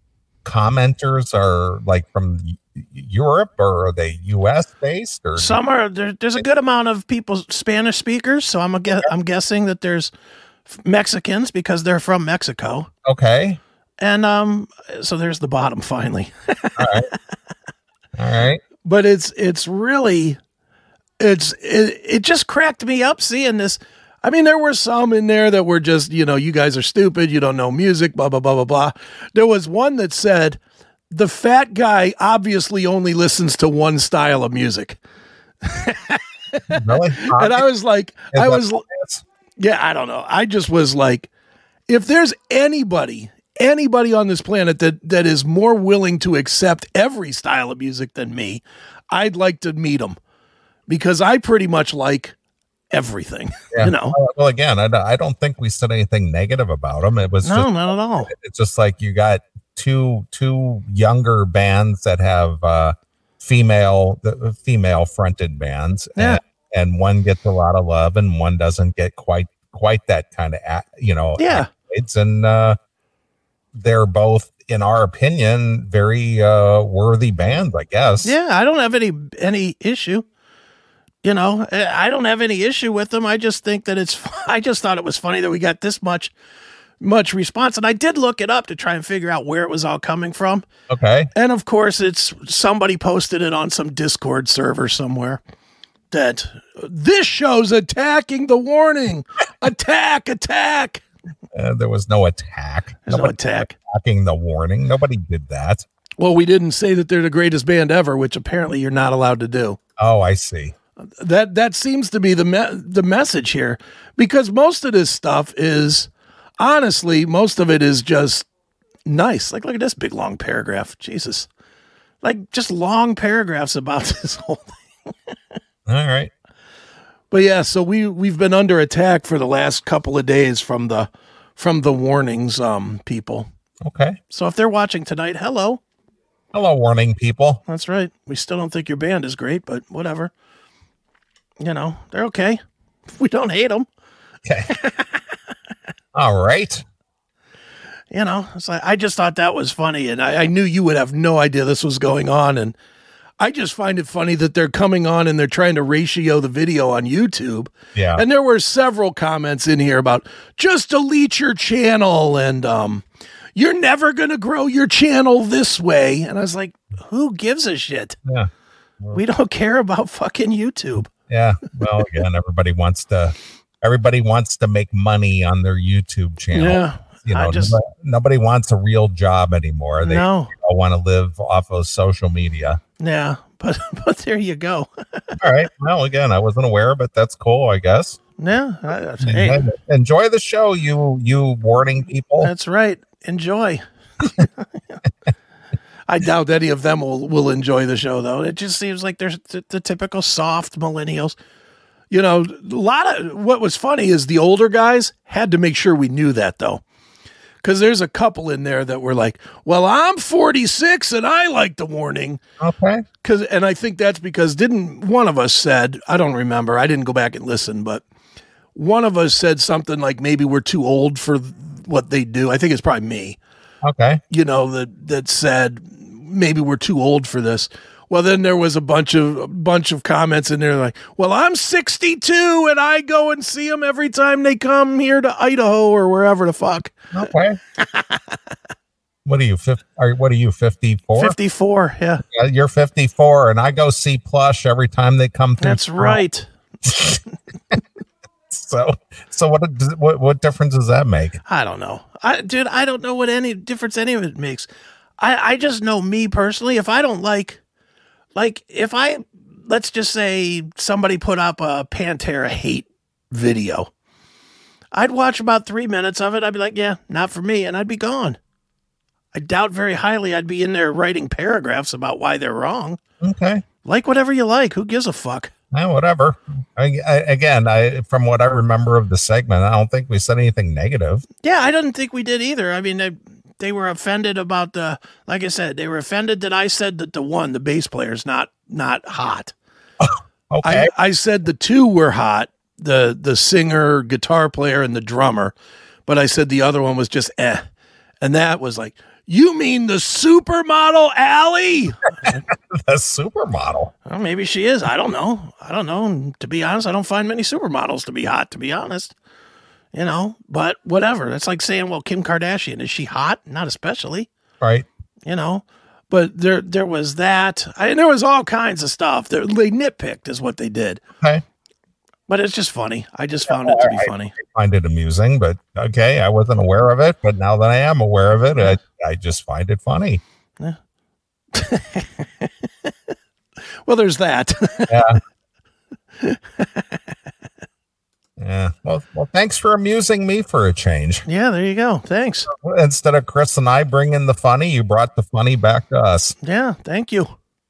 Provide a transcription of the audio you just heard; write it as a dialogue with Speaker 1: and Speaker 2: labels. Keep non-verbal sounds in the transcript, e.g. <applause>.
Speaker 1: commenters are like from y- Europe or are they US based or
Speaker 2: Some are there, there's a good amount of people Spanish speakers, so I'm a guess, I'm guessing that there's f- Mexicans because they're from Mexico,
Speaker 1: okay
Speaker 2: and um, so there's the bottom <laughs> finally.
Speaker 1: all right
Speaker 2: But it's it's really it's it, it just cracked me up seeing this. I mean, there were some in there that were just you know you guys are stupid, you don't know music, blah blah blah blah blah. There was one that said the fat guy obviously only listens to one style of music,
Speaker 1: really
Speaker 2: <laughs> and I was like, I
Speaker 1: that
Speaker 2: was.
Speaker 1: biased?
Speaker 2: Yeah, I don't know. I just was like, if there's anybody, anybody on this planet that that is more willing to accept every style of music than me, I'd like to meet them because I pretty much like everything. <laughs>
Speaker 1: Yeah.
Speaker 2: You know?
Speaker 1: Uh, well again I, don't- I don't think we said anything negative about them it was
Speaker 2: No,
Speaker 1: just,
Speaker 2: not at all.
Speaker 1: it's just like you got two two younger bands that have uh female the uh, female fronted bands
Speaker 2: Yeah.
Speaker 1: and, and one gets a lot of love and one doesn't get quite quite that kind of a- you know
Speaker 2: Yeah.
Speaker 1: accolades. and uh they're both in our opinion very uh worthy bands i guess
Speaker 2: Yeah, I don't have any any issue. You know, I I don't have any issue with them. I just think that it's. <laughs> I just thought it was funny that we got this much much response, and I did look it up to try and figure out where it was all coming from.
Speaker 1: okay
Speaker 2: And of course, it's somebody posted it on some Discord server somewhere that this show's attacking the <laughs> warning. attack, attack.
Speaker 1: Uh, there was no attack
Speaker 2: There's no
Speaker 1: Nobody
Speaker 2: attack.
Speaker 1: attacking the warning nobody did that
Speaker 2: Well, we didn't say that they're the greatest band ever, which apparently you're not allowed to do.
Speaker 1: oh i see
Speaker 2: That that seems to be the me- the message here because most of this stuff is honestly, most of it is just nice. Like look at this big long paragraph. Jesus. Like just long paragraphs about <laughs> this whole thing.
Speaker 1: all right
Speaker 2: But yeah, so we we've been under attack for the last couple of days from the from the warnings um people.
Speaker 1: Okay.
Speaker 2: So if they're watching tonight, hello.
Speaker 1: Hello, warning people.
Speaker 2: That's right. We still don't think your band is great, but whatever. You know, they're okay. <laughs> We don't hate them.
Speaker 1: Okay. All right.
Speaker 2: You know, it's like I just thought that was funny, and I, I knew you would have no idea this was going on, and I just find it funny that they're coming on and they're trying to ratio the video on YouTube.
Speaker 1: Yeah.
Speaker 2: And there were several comments in here about just delete your channel and um you're never going to grow your channel this way. And I was like, who gives a shit?
Speaker 1: Yeah.
Speaker 2: We don't care about fucking YouTube.
Speaker 1: Yeah. Well, again, everybody wants to everybody wants to make money on their YouTube channel.
Speaker 2: Yeah.
Speaker 1: You
Speaker 2: I
Speaker 1: know,
Speaker 2: just-
Speaker 1: nobody, nobody wants a real job anymore. They
Speaker 2: no.
Speaker 1: all want to live off of social media.
Speaker 2: Yeah. But <laughs> but there you go.
Speaker 1: All right. Well, again, I wasn't aware, but that's cool, I guess.
Speaker 2: Yeah. I- hey,
Speaker 1: Enjoy- Enjoy the show, you you warning people.
Speaker 2: that's right. Enjoy. <laughs> I doubt any of them will, will enjoy the show, though. It just seems like there's t- the typical soft millennials. You know, a lot of what was funny is the older guys had to make sure we knew that, though. Because there's a couple in there that were like, well, I'm 46 and I like the warning.
Speaker 1: Okay.
Speaker 2: Cause, and I think that's because didn't one of us said I don't remember I didn't go back and listen but one of us said something like maybe we're too old for th- what they do I think it's probably me
Speaker 1: Okay.
Speaker 2: you know that that said maybe we're too old for this well then there was a bunch of a bunch of comments in there like well I'm 62 and I go and see them every time they come here to Idaho or wherever the fuck <laughs>
Speaker 1: Okay. what are you? Fif- are, what are you? Fifty four.
Speaker 2: 54 yeah
Speaker 1: You're fifty four, and I go see plush every time they come through.
Speaker 2: that's
Speaker 1: town.
Speaker 2: right
Speaker 1: <laughs> So, so what, what? What difference does that make?
Speaker 2: I don't know. I dude, I don't know what any difference any of it makes. I I just know me personally. If I don't like, like if I let's just say somebody put up a Pantera hate video, I'd watch about three minutes of it. I'd be like, yeah, not for me, and I'd be gone. I doubt very highly I'd be in there writing paragraphs about why they're wrong.
Speaker 1: Okay.
Speaker 2: Like whatever you like. Who gives a fuck?
Speaker 1: Eh, whatever. I, I, again, I from what I remember of the segment, I don't think we said anything negative.
Speaker 2: Yeah, I didn't think we did either. I mean, they, they were offended about the, like I said, they were offended that I said that the one, the bass player, is not not hot.
Speaker 1: Okay.
Speaker 2: I, I said the two were hot, the the singer, guitar player, and the drummer, but I said the other one was just eh, and that was like, you mean the supermodel Allie?
Speaker 1: the supermodel.
Speaker 2: well, maybe she is. I don't know. I don't know. And to be honest, I don't find many supermodels to be hot. To be honest. You know, but whatever. That's like saying, well, Kim Kardashian, is she hot? Not especially
Speaker 1: Right.
Speaker 2: you know. But there there was that, I, and there was all kinds of stuff. They, they nitpicked, is what they did.
Speaker 1: Okay.
Speaker 2: But it's just funny. I just found it to be funny.
Speaker 1: Find it amusing, but okay, I wasn't aware of it. But now that I am aware of it, I, I just find it funny.
Speaker 2: Well, there's that. <laughs>
Speaker 1: yeah. yeah. Well, well, thanks for amusing me for a change.
Speaker 2: yeah, there you go. Thanks.
Speaker 1: Instead of Chris and I bringing the funny, you brought the funny back to us.
Speaker 2: Yeah, thank you.